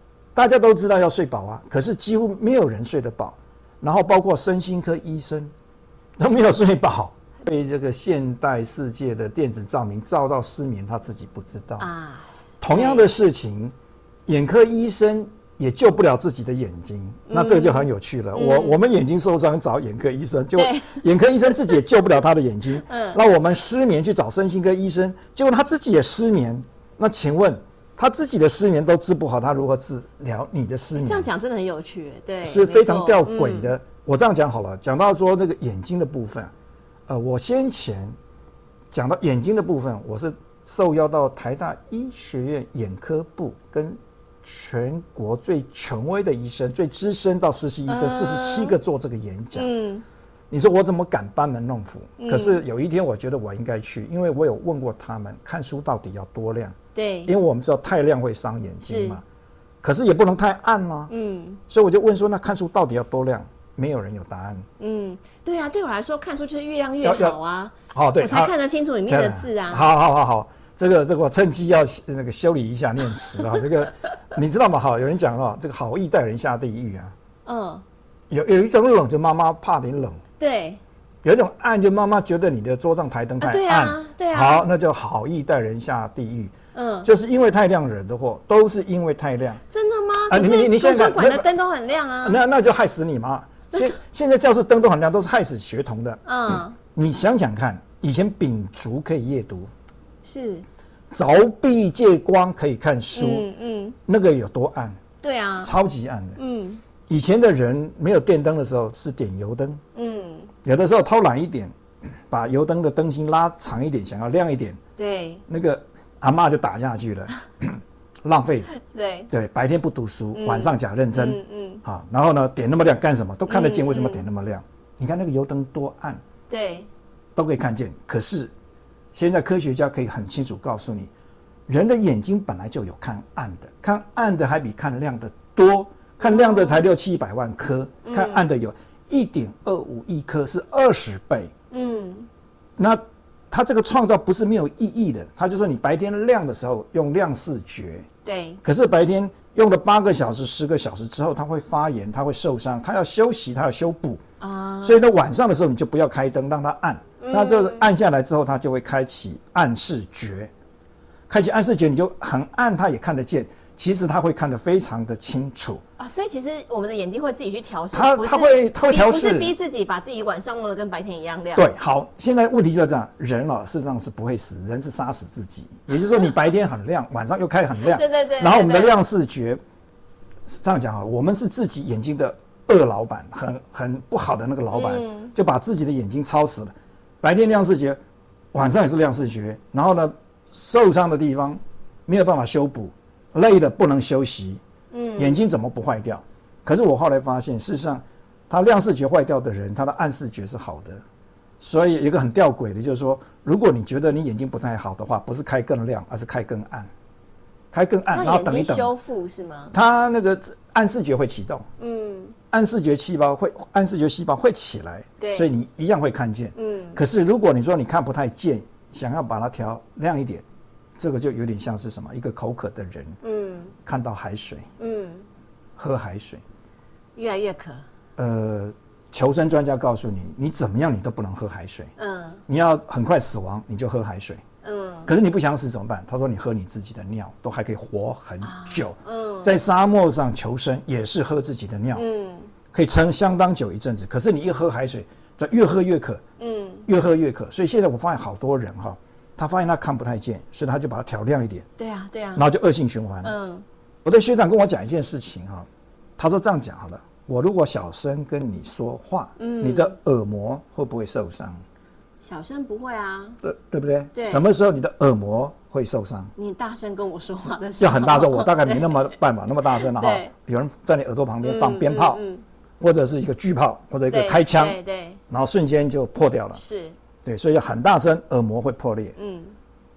大家都知道要睡饱啊，可是几乎没有人睡得饱，然后包括身心科医生 都没有睡饱， 被这个现代世界的电子照明照到失眠，他自己不知道。啊，同样的事情，眼科医生也救不了自己的眼睛，嗯那这个就很有趣了。我我们眼睛受伤找眼科医生，就对 眼科医生自己也救不了他的眼睛。 嗯那我们失眠去找身心科医生，结果他自己也失眠。那请问他自己的失眠都治不好，他如何治疗你的失眠？这样讲真的很有趣，对，嗯是非常没错吊诡。嗯的。我这样讲好了，讲到说那个眼睛的部分，呃，我先前讲到眼睛的部分，我是受邀到台大医学院眼科部跟全国最权威的医生、最资深到实习医生嗯四十七个做这个演讲。嗯，你说我怎么敢班门弄斧？可是有一天我觉得我应该去，因为我有问过他们，看书到底要多亮？对因，为我们知道太亮会伤眼睛是嘛，可是也不能太暗啊啦、嗯所以我就问说，那看书到底要多亮？没有人有答案。嗯，对啊，对我来说看书就是越亮越要要好啊，好、哦对，我才好看得清楚里面的字啊。好好好好，这个这个我趁机要呃那个修理一下 念词啊。这个你知道吗？好，有人讲哦，这个好意待人下地狱啊。嗯，有有一种冷，就妈妈怕你冷；对有一种暗，就妈妈觉得你的桌上台灯太啊，对暗。啊，对啊，好，那就好意待人下地狱，嗯，就是因为太亮惹的祸，都是因为太亮。真的吗？啊可是你你你图现在书馆的没灯都很亮啊，那那就害死你嘛！现现在教室灯都很亮，都是害死学童的。嗯，你想想看，以前秉烛可以夜读，是，凿壁借光可以看书，嗯嗯，那个有多暗？对啊，超级暗的。嗯以前的人没有电灯的时候是点油灯，嗯，有的时候偷懒一点，把油灯的灯芯拉长一点，想要亮一点，对那个阿嬷就打下去 了，浪费。对，对，白天不读书，嗯晚上假认真。嗯嗯，好，然后呢，点那么亮干什么？都看得见，嗯为什么嗯点那么亮？你看那个油灯多暗，对，都可以看见。可是现在科学家可以很清楚告诉你，人的眼睛本来就有看暗的，看暗的还比看亮的多，看亮的才六七百万颗，看暗的有一点二五亿颗，是二十倍。嗯那它这个创造不是没有意义的，它就说你白天亮的时候用亮视觉，对，可是白天用了八个小时、十个小时之后，它会发炎，它会受伤，它要休息，它要修补。啊，所以呢，晚上的时候你就不要开灯，让它暗。那这个暗下来之后，它就会开启暗视觉，开启暗视觉，你就很暗，它也看得见。其实它会看得非常的清楚，啊，所以其实我们的眼睛会自己去调试，它不是它会它会逼调不是试逼自己把自己晚上弄得跟白天一样亮。，对，好，现在问题就是这样，人哦，事实上是不会死，人是杀死自己。也就是说，你白天很 亮，晚上又开很亮，对对对然后我们的对对亮视觉，这样讲啊，我们是自己眼睛的恶老板，很很不好的那个老板，嗯就把自己的眼睛操死了。白天亮视觉，晚上也是亮视觉，然后呢，受伤的地方没有办法修补，累了不能休息，嗯眼睛怎么不坏掉？可是我后来发现，事实上，他亮视觉坏掉的人，他的暗视觉是好的。所以有一个很吊诡的，就是说，如果你觉得你眼睛不太好的话，不是开更亮，而是开更暗，开更暗，那啊然后等一眼睛修等，复是吗？它那个暗视觉会启动，嗯暗视觉细胞会暗视觉细胞会起来对，所以你一样会看见。嗯，可是如果你说你看不太见，想要把它调亮一点，这个就有点像是什么？一个口渴的人嗯看到海水，嗯，喝海水。越来越渴。呃，求生专家告诉你，你怎么样你都不能喝海水，嗯你要很快死亡你就喝海水。嗯可是你不想死怎么办？他说你喝你自己的尿都还可以活很久，嗯在沙漠上求生也是喝自己的尿，嗯可以撑相当久一阵子。可是你一喝海水，就越喝越渴，嗯，越喝越渴。所以现在我发现好多人哈、他发现他看不太见，所以他就把它调亮一点，对啊对啊然。后就恶性循环。嗯我的学长跟我讲一件事情哈、他说这样讲好了，我如果小声跟你说话，嗯你的耳膜会不会受伤？小声不会啊，对对不对？对什么时候你的耳膜会受 伤？你大声跟我说话的时候要很大声，我大概没那么办法，那么大声了哈对。有人在你耳朵旁边嗯放鞭炮，嗯嗯或者是一个巨炮，或者一个对开枪，对对然后瞬间就破掉了。是，对，所以要很大声，耳膜会破裂。嗯